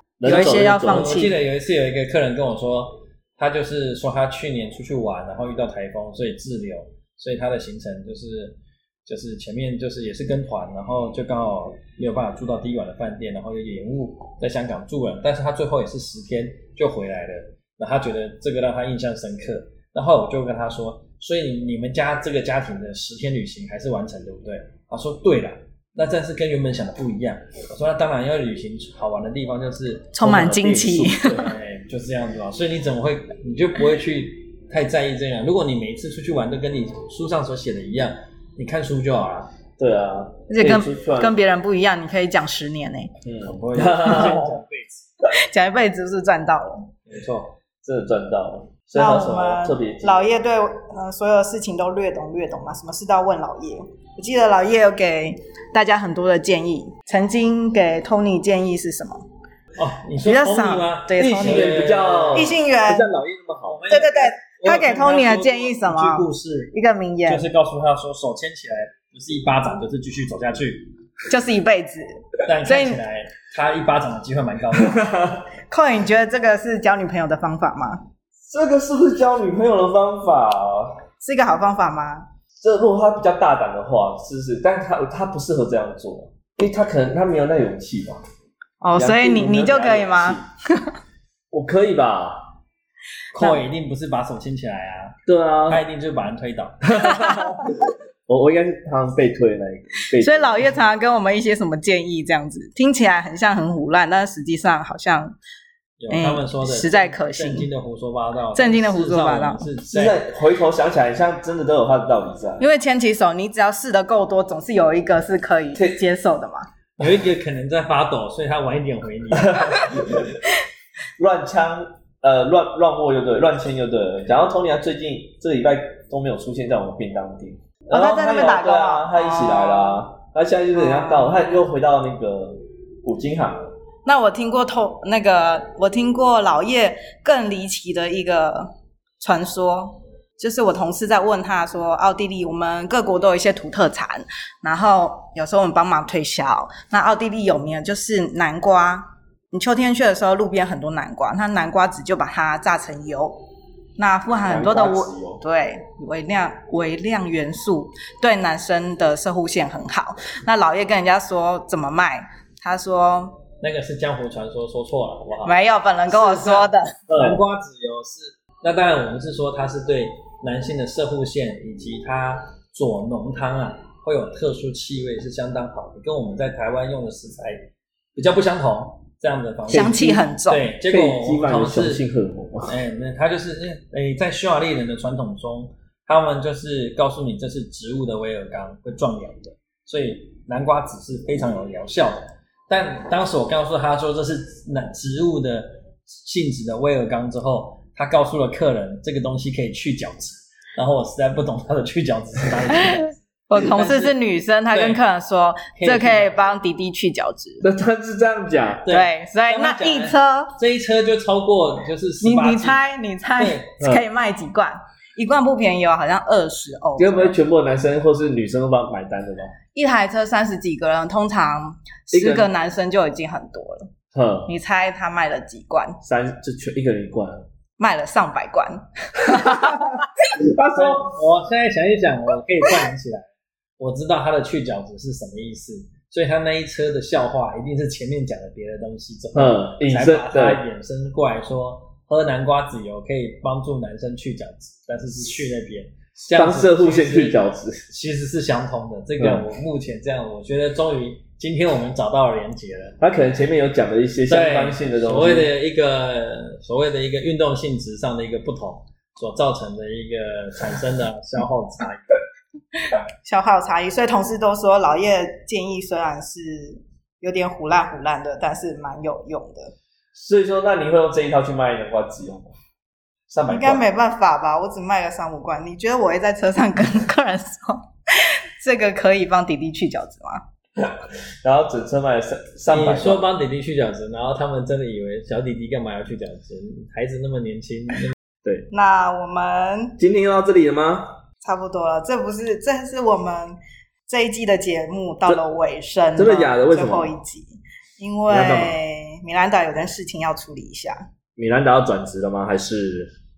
人走有一些要放人我走弃记得有一次有一个客人跟我说，他就是说他去年出去玩，然后遇到台风，所以滞留，所以他的行程就是就是前面就是也是跟团，然后就刚好没有办法住到第一晚的饭店，然后又延误在香港住了，但是他最后也是十天就回来了，那他觉得这个让他印象深刻，然后我就跟他说，所以你们家这个家庭的十天旅行还是完成对不对？他说对了。那但是跟原本想的不一样。我说那当然要旅行好玩的地方就是充满惊奇充满变数对，就是这样子嘛。所以你怎么会你就不会去太在意这样？如果你每一次出去玩都跟你书上所写的一样，你看书就好了。对啊，而且可以出去跟玩跟别人不一样，你可以讲十年呢、欸 我嗯，不 会讲辈子，讲一辈子是赚到了。没错。真的赚到了。所以那还有我什么们特别？老叶对呃所有事情都略懂略懂嘛，什么事都要问老叶。我记得老叶有给大家很多的建议，曾经给 Tony 建议是什么？哦，你说比较 Tony 少吗？对异性恋比较异性缘不像哎老叶那么好，对对对，他给 Tony 的说建议什一么句？故事一个名言，就是告诉他说，手牵起来不是一巴掌，就是继续走下去。就是一辈子。但所以看起来他一巴掌的机会 蛮高的。寇影，你觉得这个是交女朋友的方法吗？这个是不是交女朋友的方法啊？是一个好方法吗？这如果他比较大胆的话，是不是？但是他他不适合这样做，因为他可能他没有那勇气吧。哦，所以你杨定宇没有你就可以那吗？勇气？我可以吧？寇一定不是把手牵起来啊，对啊，他一定就是把人推倒。我我应该是他们被推的那一个。被所以老叶常常跟我们一些什么建议这样子，听起来很像很胡乱，但是实际上好像有哎他们说的实在可信正经的胡说八道，正经的胡说八道事实上现我们是在在回头想起来，像真的都有他的道理在。因为牵起手，你只要试的够多，总是有一个是可以对接受的嘛。有一个可能在发抖，所以他晚一点回你。乱枪呃乱乱握就对，乱签就对了。然后 Tony 他最近这个礼拜都没有出现在我们便当店，哦然他后在那边有打工哦对啊啊，他一起来啦、他现在就是人家到，哦他又回到那个五金行了。那我听过透那个，我听过老叶更离奇的一个传说，就是我同事在问他说，奥地利我们各国都有一些土特产，然后有时候我们帮忙推销。那奥地利有名的就是南瓜，你秋天去的时候，路边很多南瓜，那南瓜籽就把它榨成油，那富含很多的南瓜微籽油对微量微量元素，对男生的射护腺很好。那老叶跟人家说怎么卖，他说。那个是江湖传说，说错了好不好？没有，本人跟我说的。南嗯，瓜籽油是，那当然我们是说它是对男性的射护腺以及它左浓汤啊，会有特殊气味，是相当好的，跟我们在台湾用的食材比较不相同，这样的方式。香气很重，对，结可果以我激发们你同的雄事性荷尔蒙吗？哎，那他就是哎，在匈牙利人的传统中，他们就是告诉你这是植物的威尔刚，会壮阳的，所以南瓜籽是非常有疗效的。但当时我告诉他说这是那植物的性质的威尔刚之后，他告诉了客人这个东西可以去角质，然后我实在不懂他的去角质 是哪里去角质。我同事是女生，她跟客人说，对这可以帮迪迪去角质。 那他是这样讲，对，所以那一车，这一车就超过就是你18你斤猜，你猜对可以卖几罐？一罐不便宜哦，好像二十欧。该不会全部的男生或是女生都帮买单的吧？一台车三十几个人，通常一个十人个男生就已经很多了。哼，你猜他卖了几罐？三就全一个人一罐。卖了上百罐。他说说，我现在想一想，我可以串联起来，我知道他的去角质是什么意思，所以他那一车的笑话一定是前面讲的别的东西之后，嗯，隐才身把它对，衍生过来说。喝南瓜籽油可以帮助男生去角质，但是是去那边，这样当子射护线去角质质。其实是相通的。这个嗯我目前这样，我觉得终于今天我们找到了连结了。他可能前面有讲的一些相关性的东西，所谓的一个所谓的一个运动性质上的一个不同，所造成的一个产生的消耗差异。消耗差异，所以同事都说老叶建议虽然是有点胡烂胡烂的，但是蛮有用的。所以说，那你会用这一套去卖南瓜籽油吗？三百应该块，没办法吧？我只卖个三五罐，你觉得我会在车上跟 客人说这个可以帮弟弟去角质吗？然后整车卖了三 三百你说块，帮弟弟去角质，然后他们真的以为小弟弟干嘛要去角质？孩子那么年轻，对，那我们今天就到这里了吗？差不多了，这不是这是我们这一季的节目到了尾声了，真的假的为什么最后一集，因你要干嘛为米兰达有件事情要处理一下，米兰达要转职了吗？还是